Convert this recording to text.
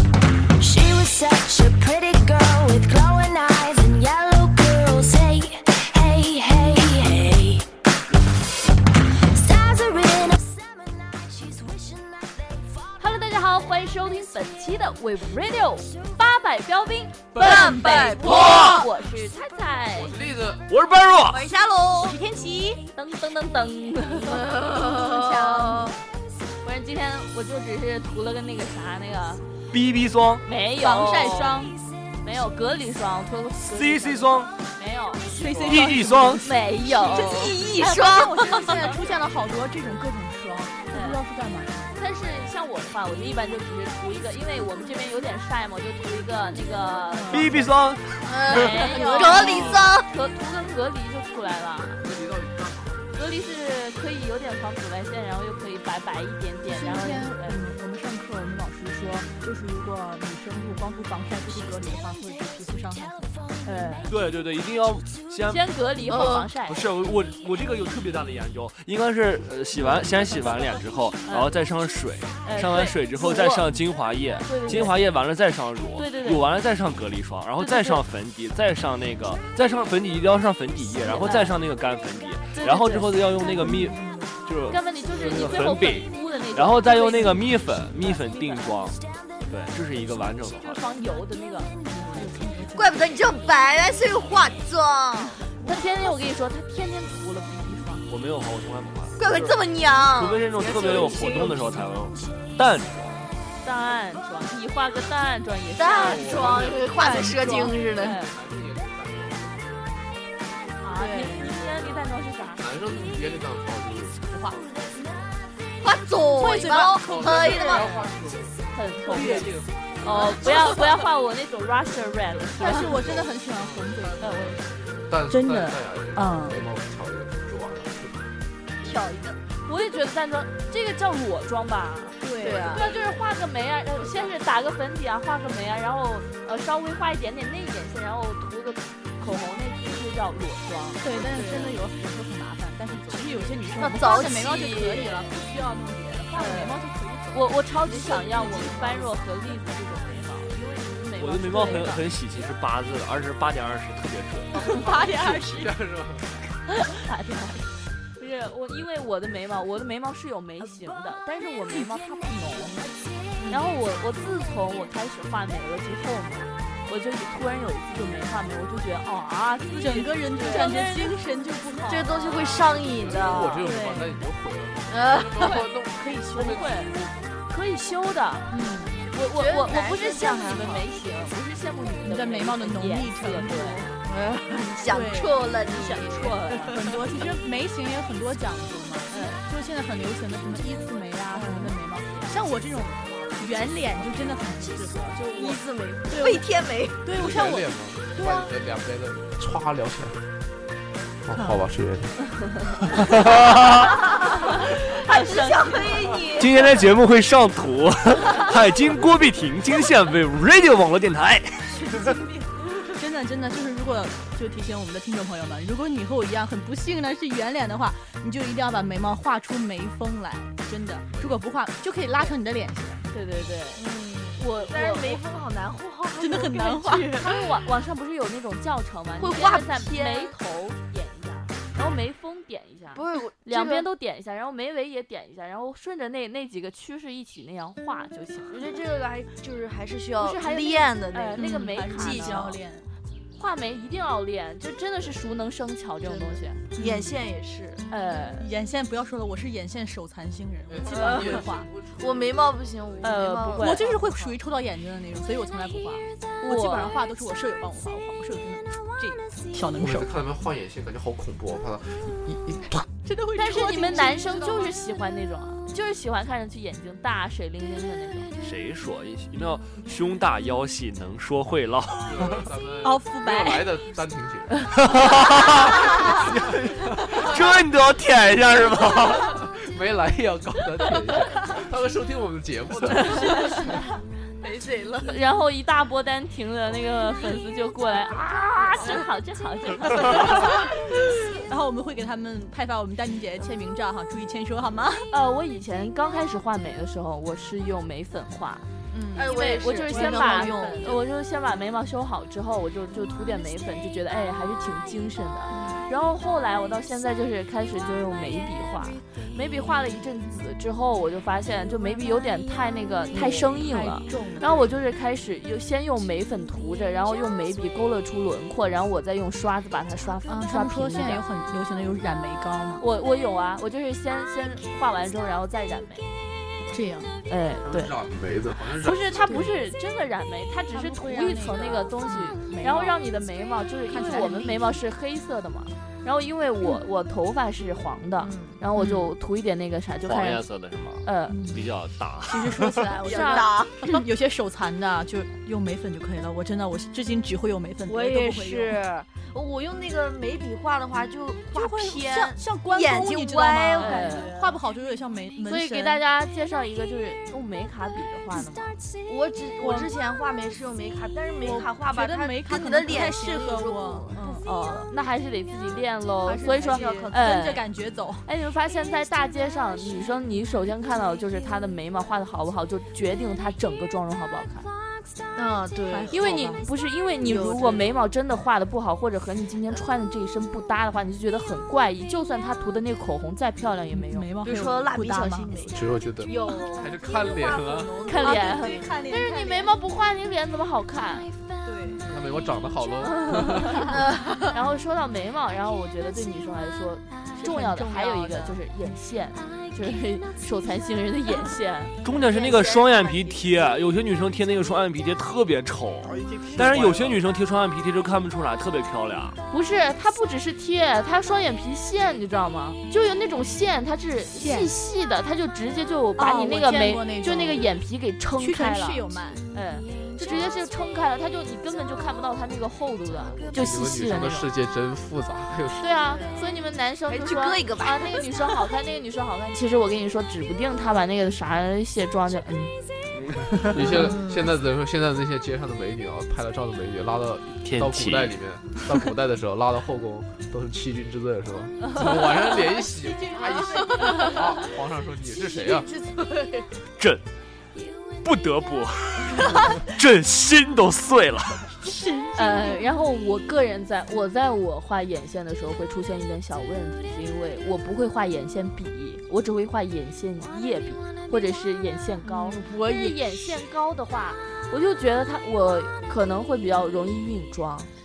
She was such a pretty girl with glowing eyes and yellow curls. Hey, hey, hey, hey. Stars are in a summer night. She's wishing that they fall. Hello，大家好，欢迎收听本期的 We Radio 八百标兵奔北坡我是菜菜，栗子，我是般若，回家喽！是天琪，噔噔噔 噔。不是今天我就只是涂了个那个啥那个，B B 霜没有防晒霜，没有隔离霜，涂了个隔，C 离 C 霜没有，C C ，E E 霜，没有，意义哎 霜，我发现我身上现在出现了好多这种各种霜，我不知道是干嘛。但是像我的话，我就一般就只是涂一个，因为我们这边有点晒嘛，我就涂一个那个 b B 霜，哎 没有隔离霜，哎隔涂个隔离就出来了。隔离是可以有点防紫外线，然后又可以白白一点点，今然后天又我们我们上课，我们老师说，就是如果女生如果光涂防晒不涂隔离的话，会对皮肤伤害。呃，对对对，一定要先。先隔离后防晒不。是我我我这个有特别大的研究，应该是呃洗完先洗完脸之后，然后再上水，嗯呃上完水之后再上精华液，对对对精华液完了再上乳，对对对乳完了再上隔离霜，然后再上粉底，再上那个再上粉底一定要上粉底液，然后再上那个干粉底，对对然后之后要用那个蜜，就是根本你就是你最后敷的那种，哦然后再用那个蜜粉，蜜粉定妆，对，这是一个完整的就话是题。防油的那个。怪不得你这么白，原来是化妆，他天天我跟你说，他天天涂了 BB 霜，我没有化，我从来不化，怪不得你这么除娘非。是那种特别有活动的时候才会淡妆。淡妆，你化个淡妆也是淡妆化的蛇精似对的，啊，你你你你淡妆是啥？男生直接就当超市，画嘴巴，可以的吗？很红哦，不要不要画我那种 Russia red，但是我真的很喜欢红嘴唇，但真的嗯嗯，眉毛挑一个就完了。挑一个，我也觉得淡妆这个叫裸妆吧。对啊，对啊，就是画个眉啊，呃，先是打个粉底啊，画个眉啊，然后呃稍微画一点点内眼线，然后涂个口红，那就叫裸妆。对，但是真的有有时候很麻烦。但是其实有些女生要不早画个眉毛就起可以了，不需要弄别的，画个眉毛就可以走。我我超级想要我们般若和栗子这种眉毛，因为你们眉毛我的眉毛很很喜气，是八字的，二十八点二十特别准。八点二十这样是吧？ 八点二十。不是我，因为我的眉毛，我的眉毛是有眉形的，但是我眉毛它不浓。然后我我自从我开始画眉了之后呢，我就突然有一次就没画眉，我就觉得哦啊，自己整个人就感觉精神就不好。这个东西会 上瘾的。我这个什么，那你就毁了。呃，那我弄可以修不会，可以修的。嗯，我我我我不觉是得男羡慕生这样还你们好眉形，不是羡慕你你们的眉毛的浓密程颜色度。对，想错了你，想错了。很多，其实眉形也有很多讲究嘛，嗯，就是现在很流行的什么一字眉啊什么的眉毛，像我这种圆脸就真的很不适合，就一我字眉，对飞天眉，对，我像我脸吗？对把啊你的两边的歘聊起来。哦，好吧，是原谅。太只想黑你。今天的节目会上图， 海军郭碧婷惊现 We Radio 网络电台。真的真的就是，如果就提醒我们的听众朋友们，如果你和我一样很不幸呢是圆脸的话，你就一定要把眉毛画出眉峰来，真的，如果不画就可以拉成你的脸型，对对对，我我但是眉我峰好难画，真的很难画。 他们网网上不是有那种教程吗？会你先画在偏眉头点一下，然后眉峰点一下，不是我两边都，都点一下，然后眉尾也点一下，然后顺着那那几个趋势一起那样画就行。我觉得这个还就是还是需要不是还有那个练的哎那那种。个眉嗯还是卡技呢巧脸，画眉一定要练，就真的是熟能生巧这种东西。眼线也是，呃嗯眼线不要说了，我是眼线手残星人，我基本呃上不会画。我眉毛不行，我眉呃毛不会我就是会属于抽到眼睛的那种，所以我从来不画。我基本上画都是我舍友帮我画，我画我舍友真的这小能我每手次，看他们换眼线，感觉好恐怖，我怕他一一 一真的会戳但进去。是你们男生知道就吗是喜欢那种啊，就是喜欢看上去眼睛大、水灵灵的那种。谁说一定要胸大腰细能说会唠？咱们哦凹肤又白，来的丹婷姐，这你都要舔一下是吧？没来也要搞丹婷姐。他会收听我们的节目的。没谁了。然后一大波丹婷的那个粉丝就过来啊，真好，真好，真好。 然后我们会给他们派发我们丹妮姐姐签名照哈，注意签收好吗？呃，我以前刚开始画眉的时候，我是用眉粉画，嗯哎，因我也为是，我就是也先没把有用呃我就是先把眉毛修好之后，我就就涂点眉粉，就觉得哎还是挺精神的。然后后来我到现在就是开始就用眉笔画，眉笔画了一阵子之后，我就发现就眉笔有点太那个太生硬了。嗯太重了。然后我就是开始又先用眉粉涂着，然后用眉笔勾勒出轮廓，然后我再用刷子把它刷、啊，他刷们平说一现在有点。很流行的有染眉膏嘛，我我有啊，我就是先先画完之后，然后再染眉。这样哎，对，染眉子，好像不染是它不是真的染眉，它只是涂一层那个东嗯西，然后让你的眉毛就是因看起为来嗯我们眉毛是黑色的嘛，然后因为我我头发是黄的，然后我就涂一点那个啥，就黄开颜始色的是吗？呃，比较大，其实说起来，我是觉啊得嗯有些手残的就用眉粉就可以了。我真的我至今只会用眉粉，我别的也都不会用是，我用那个眉笔画的话就就画会偏，像像关眼公，睛你知道吗？歪我感觉哎画不好就有点像眉门所以给神大家介绍一个就是用眉卡笔着画的嘛。我之我之前画眉是用眉卡，但是眉卡画吧，觉它得眉卡跟可你的能不太脸适合我，嗯，哦，那还是得自己练喽还。是所以说还是要靠，嗯跟着哎，感觉走。哎，你们发现，在大街上，女生你首先看到的就是她的眉毛画的好不好，就决定她整个妆容好不好看。嗯，对，因为你不是因为你如果眉毛真的画的不好，或者和你今天穿的这一身不搭的话，你就觉得很怪异。就算她涂的那个口红再漂亮也没用。眉毛比会如有说蜡不笔搭小嗯吗新眉，其实我觉得有还是看脸 啊，看啊脸，对对看脸但是你眉毛不画，你脸怎么好看？对，看眉毛长得好喽。然后说到眉毛，然后我觉得对女生来说重要的还有一个就是眼线，就是手残星人的眼线。重点是那个双眼皮贴，有些女生贴那个双眼皮贴特别丑，但是有些女生贴双眼皮贴就看不出来，特别漂亮。不是，它不只是贴，它双眼皮线，你知道吗？就有那种线，它是细细的，它就直接就把你那个我见眉，过那种就那个眼皮给撑屈臣开了氏，有卖，嗯，就直接是撑开了，它就你根本就看不到它那个厚度的，就你细们细女的生那的种。世界真复杂，还有对啊，所以你们男生就说还是去割一个吧啊，那个女生好看，那个女生好看。其实我跟你说，指不定她把那个啥卸妆就嗯，你现嗯在现在怎么说？现在那些街上的美女啊，拍了照的美女，拉到天到古启代里面，到古代的时候，拉到后宫都是欺君之罪，是吧？ 怎么晚上脸一洗， 啪一洗，啊，皇上说你是谁啊呀、朕不得 不，朕心都碎了。呃，然后我个人在我在我画眼线的时候会出现一点小问题，是因为我不会画眼线笔，我只会画眼线液笔或者是眼线膏。我是眼线膏的话，我就觉得它我可能会比较容易晕妆。